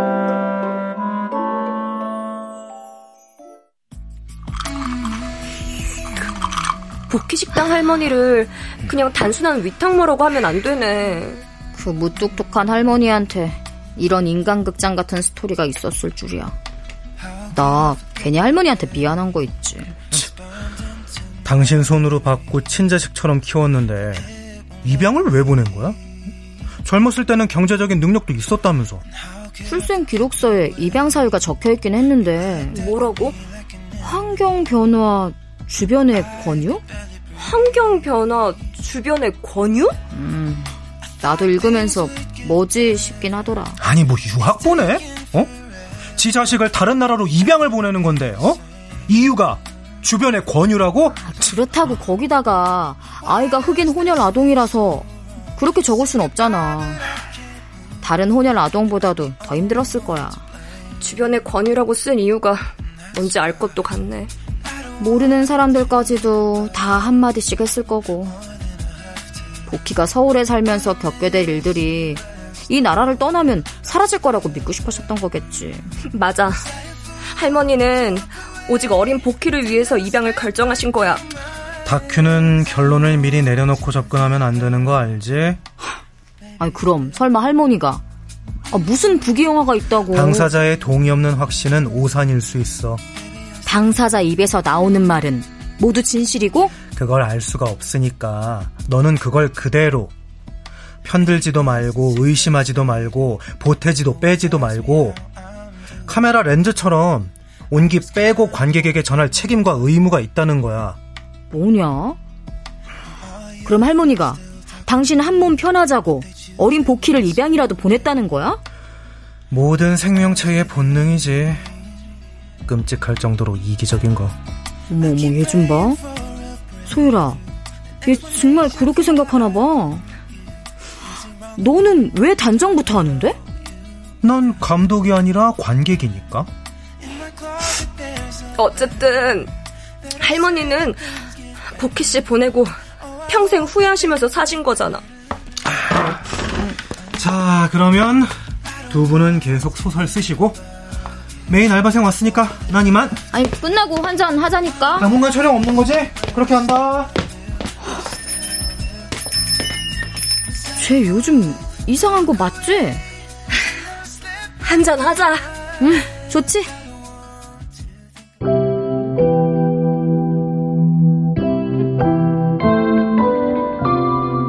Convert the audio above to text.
복희식당 할머니를 그냥 단순한 위탁모라고 하면 안 되네. 그 무뚝뚝한 할머니한테 이런 인간극장 같은 스토리가 있었을 줄이야. 나 괜히 할머니한테 미안한 거 있지. 당신 손으로 받고 친자식처럼 키웠는데 입양을 왜 보낸 거야? 젊었을 때는 경제적인 능력도 있었다면서. 출생 기록서에 입양 사유가 적혀 있긴 했는데 뭐라고? 환경 변화 주변의 권유? 환경 변화 주변의 권유? 음, 나도 읽으면서 뭐지 싶긴 하더라. 아니 뭐 유학 보내? 어? 지 자식을 다른 나라로 입양을 보내는 건데, 어? 이유가 주변의 권유라고? 아, 그렇다고 거기다가 아이가 흑인 혼혈 아동이라서 그렇게 적을 순 없잖아. 다른 혼혈 아동보다도 더 힘들었을 거야. 주변의 권유라고 쓴 이유가 뭔지 알 것도 같네. 모르는 사람들까지도 다 한마디씩 했을 거고. 복희가 서울에 살면서 겪게 될 일들이 이 나라를 떠나면 사라질 거라고 믿고 싶으셨던 거겠지. 맞아. 할머니는 오직 어린 복희를 위해서 입양을 결정하신 거야. 다큐는 결론을 미리 내려놓고 접근하면 안 되는 거 알지? 아니 그럼 설마 할머니가 아, 무슨 부귀영화가 있다고 당사자의 동의 없는 확신은 오산일 수 있어 당사자 입에서 나오는 말은 모두 진실이고 그걸 알 수가 없으니까 너는 그걸 그대로 편들지도 말고 의심하지도 말고 보태지도 빼지도 말고 카메라 렌즈처럼 온기 빼고 관객에게 전할 책임과 의무가 있다는 거야. 뭐냐? 그럼 할머니가 당신 한 몸 편하자고 어린 복희를 입양이라도 보냈다는 거야? 모든 생명체의 본능이지. 끔찍할 정도로 이기적인 거. 어머 어머 얘 좀 봐. 소율아, 얘 정말 그렇게 생각하나 봐. 너는 왜 단장부터 하는데? 난 감독이 아니라 관객이니까. 어쨌든 할머니는 복희 씨 보내고 평생 후회하시면서 사신 거잖아. 자, 그러면 두 분은 계속 소설 쓰시고 메인 알바생 왔으니까 난 이만. 아니 끝나고 한잔 하자니까. 당분간 촬영 없는 거지? 그렇게 한다. 쟤 요즘 이상한 거 맞지? 한잔 하자. 응, 좋지.